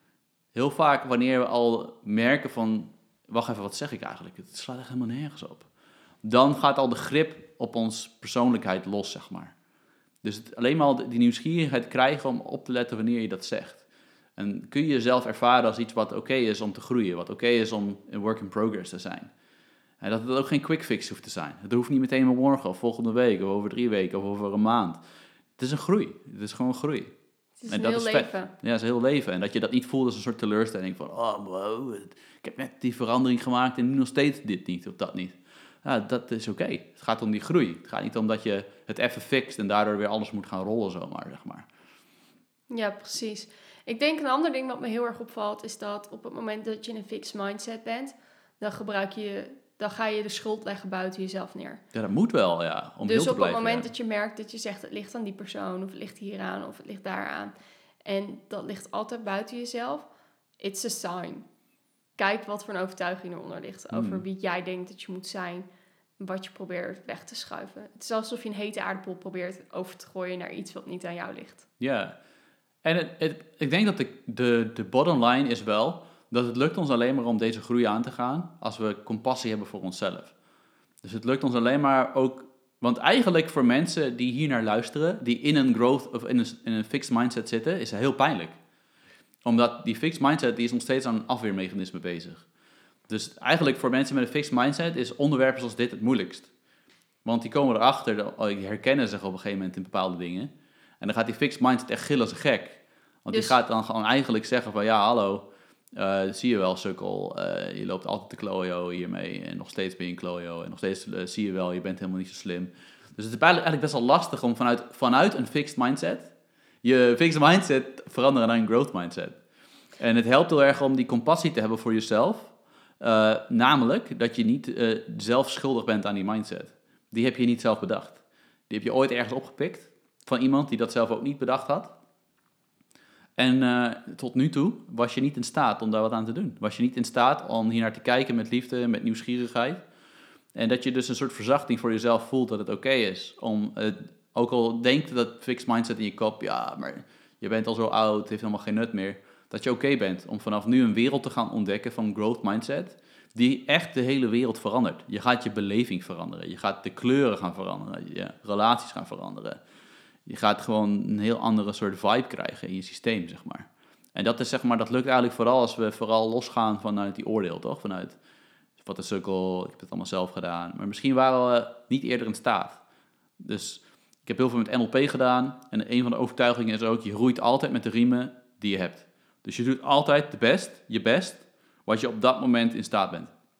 Heel vaak wanneer we al merken van, wacht even, wat zeg ik eigenlijk? Het slaat echt helemaal nergens op. Dan gaat al de grip op ons persoonlijkheid los, zeg maar. Dus alleen maar die nieuwsgierigheid krijgen om op te letten wanneer je dat zegt. En kun je jezelf ervaren als iets wat oké is om te groeien, wat oké is om een work in progress te zijn. En dat het ook geen quick fix hoeft te zijn. Het hoeft niet meteen morgen of volgende week of over drie weken of over een maand. Het is een groei. Het is gewoon groei. Het is En een dat heel is leven. Ja, het is heel leven. En dat je dat niet voelt als een soort teleurstelling van, oh, wow, ik heb net die verandering gemaakt en nu nog steeds dit niet of dat niet. Ja, dat is oké. Het gaat om die groei. Het gaat niet om dat je het even fixt en daardoor weer alles moet gaan rollen zomaar, zeg maar. Ja, precies. Ik denk een ander ding wat me heel erg opvalt is dat op het moment dat je in een fixed mindset bent, dan gebruik je, dan ga je de schuld leggen buiten jezelf neer. Ja, dat moet wel, ja, om dus op het moment ja. dat je merkt dat je zegt het ligt aan die persoon of het ligt hieraan of het ligt daaraan en dat ligt altijd buiten jezelf, it's a sign. Kijk wat voor een overtuiging eronder ligt over Hmm. wie jij denkt dat je moet zijn, wat je probeert weg te schuiven. Het is alsof je een hete aardappel probeert over te gooien naar iets wat niet aan jou ligt. Ja, en het, het- ik denk dat de, de, de bottom line is wel dat het lukt ons alleen maar om deze groei aan te gaan als we compassie hebben voor onszelf. Dus het lukt ons alleen maar ook, want eigenlijk voor mensen die hier naar luisteren, die in een growth of in een, in een fixed mindset zitten, is het heel pijnlijk. Omdat die fixed mindset die is nog steeds aan een afweermechanisme bezig. Dus eigenlijk voor mensen met een fixed mindset is onderwerpen zoals dit het moeilijkst. Want die komen erachter, oh, die herkennen zich op een gegeven moment in bepaalde dingen. En dan gaat die fixed mindset echt gillen als een gek. Want Dus- die gaat dan gewoon eigenlijk zeggen van ja, hallo, eh, zie je wel, sukkel. eh, je loopt altijd te klojo hiermee. En nog steeds ben je een klojo. En nog steeds eh, zie je wel, je bent helemaal niet zo slim. Dus het is eigenlijk best wel lastig om vanuit, vanuit een fixed mindset... je fixed mindset veranderen naar een growth mindset. En het helpt heel erg om die compassie te hebben voor jezelf. Namelijk dat je niet zelf schuldig bent aan die mindset. Die heb je niet zelf bedacht. Die heb je ooit ergens opgepikt. van iemand die dat zelf ook niet bedacht had. En eh, tot nu toe was je niet in staat om daar wat aan te doen. Was je niet in staat om hier naar te kijken met liefde, met nieuwsgierigheid. En dat je dus een soort verzachting voor jezelf voelt dat het oké is. Om, het, ook al denkt dat fixed mindset in je kop, ja, maar je bent al zo oud, het heeft helemaal geen nut meer. Dat je oké bent om vanaf nu een wereld te gaan ontdekken van growth mindset. Die echt de hele wereld verandert. Je gaat je beleving veranderen. Je gaat de kleuren gaan veranderen. Je relaties gaan veranderen je gaat gewoon een heel andere soort vibe krijgen in je systeem, zeg maar. En dat is zeg maar, dat lukt eigenlijk vooral als we vooral losgaan vanuit die oordeel, toch? Vanuit wat een sukkel, ik heb het allemaal zelf gedaan. Maar misschien waren we niet eerder in staat. Dus ik heb heel veel met NLP gedaan. En een van de overtuigingen is ook, je groeit altijd met de riemen die je hebt. Dus je doet altijd de best, je best, wat je op dat moment in staat bent.